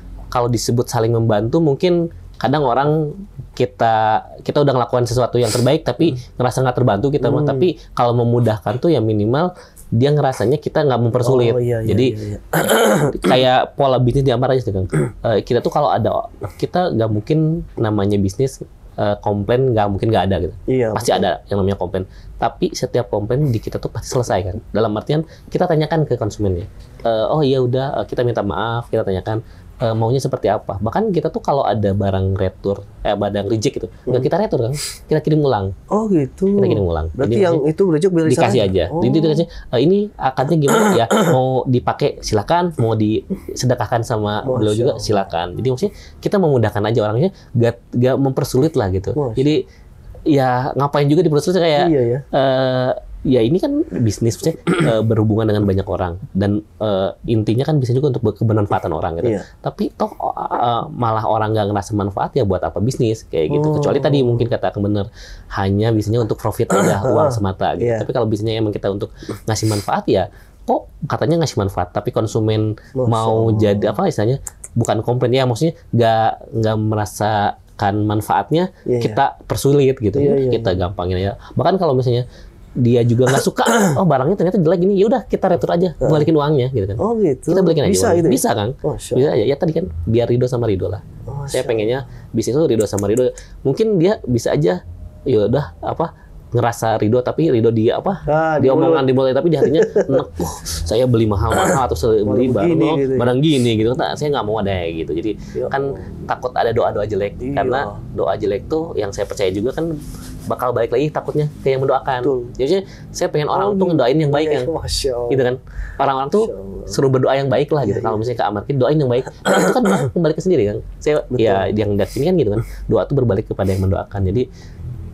kalau disebut saling membantu mungkin kadang orang kita kita udah ngelakukan sesuatu yang terbaik tapi ngerasa nggak terbantu kita mah. tapi kalau memudahkan tuh ya minimal dia ngerasanya kita nggak mempersulit Oh, iya, iya, jadi iya, iya. kayak pola bisnis di Amar aja sih Kang. Eh, kita tuh kalau ada kita nggak mungkin namanya bisnis eh, komplain nggak mungkin nggak ada gitu. Iya, pasti ada yang namanya komplain. Tapi setiap komplain di kita tuh pasti selesai kan. Dalam artian kita tanyakan ke konsumennya. Eh, oh iya udah kita minta maaf, kita tanyakan eh, maunya seperti apa. Bahkan kita tuh kalau ada barang retur, eh barang reject gitu, nggak kita retur kan, kita kirim ulang, oh gitu kita kirim ulang. berarti Jadi yang itu reject biar di dikasih sana? aja. oh. Jadi dikasih "Eh, ini akadnya gimana ya? Mau dipakai silakan, mau disedekahkan sama Masya beliau juga silakan. Jadi maksudnya kita memudahkan aja orangnya, gak, gak mempersulit lah gitu. Masya. Jadi ya ngapain juga dipersulit kayak iya ya eh, ya ini kan bisnis eh, berhubungan dengan banyak orang dan eh, intinya kan bisa juga untuk kebermanfaatan orang gitu. Iya. Tapi toh eh, malah orang nggak ngerasa manfaat ya buat apa bisnis kayak gitu. Oh. Kecuali tadi mungkin kata bener hanya bisnisnya untuk profit aja uang semata gitu. Iya. Tapi kalau bisnisnya emang kita untuk ngasih manfaat ya kok katanya ngasih manfaat tapi konsumen Masya mau jadi apa istilahnya bukan komplain ya maksudnya nggak nggak merasakan manfaatnya Iya, iya. kita persulit gitu Iya, iya, kita gampangin ya bahkan kalau misalnya dia juga nggak suka. Oh barangnya ternyata jelek gini. Ya udah kita retur aja. Balikin uangnya gitu kan. Oh gitu. Kita balikin aja bisa uangnya. gitu ya? bisa kan Masya bisa aja. Ya tadi kan biar ridho sama ridho lah. Allah. saya pengennya bisnis itu ridho sama ridho mungkin dia bisa aja ya udah apa ngerasa ridho tapi ridho di apa? Ah, di omongan di mulut tapi di hatinya enek "Wah, saya beli mahal-mahal atau saya beli Barang barang begini gitu ya. barang gini gitu. Nah, saya nggak mau ada kayak gitu. Jadi Ya kan takut ada doa-doa jelek Iya. karena doa jelek tuh yang saya percaya juga kan bakal balik lagi takutnya ke yang mendoakan. Betul. jadi saya pengen orang Oh, tuh ngedoain yang baik Iya, yang Allah. gitu kan. Orang-orang tuh suruh berdoa yang baik lah gitu. Iya, kalau misalnya ke Amarkin doain yang baik. Nah, itu kan doa kembali ke sendiri kan. Saya Betul. ya yang dari sini kan gitu kan. Doa tuh berbalik kepada yang mendoakan. Jadi